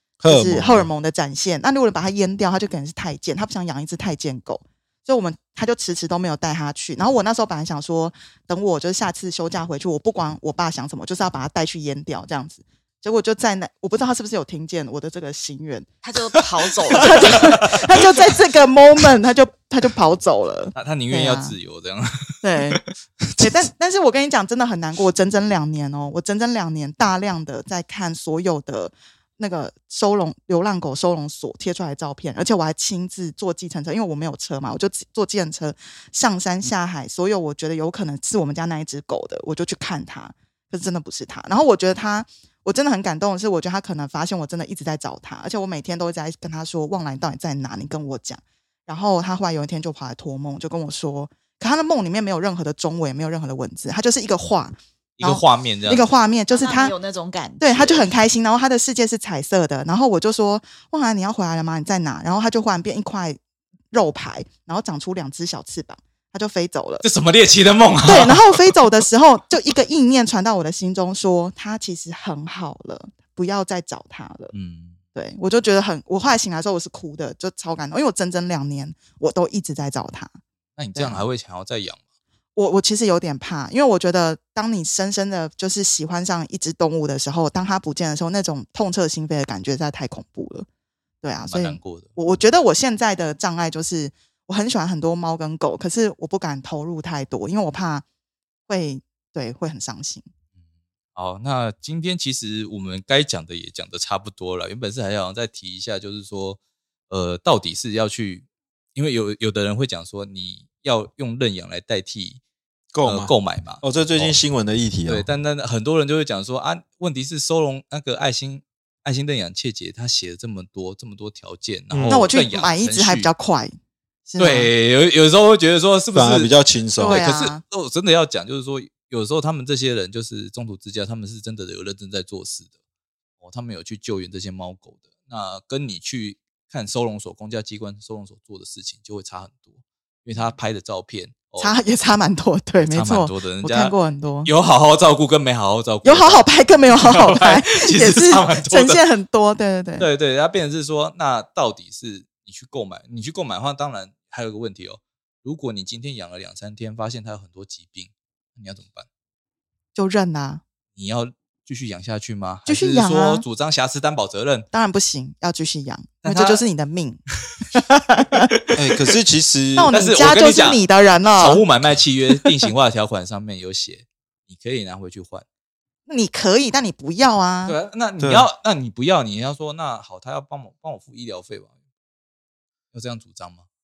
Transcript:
荷就尔是蒙荷尔蒙的展现，那如果把它阉掉，它就可能是太监，他不想养一只太监狗。所以我们他就迟迟都没有带他去，然后我那时候本来想说，等我就是下次休假回去，我不管我爸想什么，就是要把它带去阉掉这样子。结果就在那，我不知道他是不是有听见我的这个心愿，他就跑走 了。他就他就在这个 moment，他就他就跑走了。他他宁愿要对啊自由这样。对，对，但但是我跟你讲，真的很难过，我整整两年哦，我整整两年大量的在看所有的那个收容流浪狗收容所贴出来的照片，而且我还亲自坐计程车，因为我没有车嘛，我就自坐计程车上嗯山下海，所有我觉得有可能是我们家那一只狗的，我就去看它，可是真的不是它。然后我觉得它。我真的很感动的是，我觉得它可能发现我真的一直在找它，而且我每天都在跟它说：“旺来你到底在哪？你跟我讲。”然后他后来有一天就跑来托梦，就跟我说，可他的梦里面没有任何的中文，也没有任何的文字，他就是一个画，一个画面这样，啊一个画面，就是让他你有那种感觉，对，他就很开心，然后他的世界是彩色的，然后我就说，哇，你要回来了吗？你在哪？然后他就忽然变一块肉排，然后长出两只小翅膀，他就飞走了。 这什么猎奇的梦 啊！对，然后飞走的时候，就一个意念传到我的心中说他其实很好了，不要再找他了。嗯，对我就觉得很，我后来醒来的时候我是哭的，就超感动，因为我整整两年我都一直在找他。那你这啊样还会想要再养吗？我我其实有点怕，因为我觉得当你深深的就是喜欢上一只动物的时候，当它不见的时候，那种痛彻心扉的感觉实在太恐怖了。对啊，所蛮以难过的。我我觉得我现在的障碍就是我很喜欢很多猫跟狗，可是我不敢投入太多，因为我怕会对会很伤心。好，那今天其实我们该讲的也讲的差不多了。原本是还想再提一下，就是说，呃，到底是要去，因为有有的人会讲说，你要用认养来代替购呃买购买嘛。哦，这最近哦新闻的议题对，哦，但但很多人就会讲说啊，问题是收容那个爱心爱心认养切结，他写了这么多这么多条件，然后、嗯那我去买一只还比较。啊快，是吗，对，有有时候会觉得说是不反而是比较轻松。对啊可是我真的要讲，就是说，有时候他们这些人就是中途之家，他们是真的有认真在做事的哦，他们有去救援这些猫狗的。那跟你去看收容所、公家机关、收容所做的事情就会差很多，因为他拍的照片、哦、差也差蛮多，对，没差蛮错，多的，人我家看过很多，有好好照顾跟没好好照顾，有好好。拍跟没有好好拍，其也实是差蛮多的呈现很多，对对对对，对，它变成是说，那到底是你去购买，你去购买的话，当然还有一个问题哦，如果你今天养了两三天，发现它有很多疾病，那你要怎么办？就认啊，你要继续养下去吗？继续还是养啊说主张瑕疵担保责任，当然不行，要继续养，因那为这他就是你的命，哎，可是其 实到但是你我家跟就你是讲你的人哦了宠，物买卖契约定型化的条款上面有写，你可以拿回去换。你可以，但你不要啊，对啊，那你对要，那你不要，你要说那好，他要帮我帮我付医疗费吧？要这样主张吗？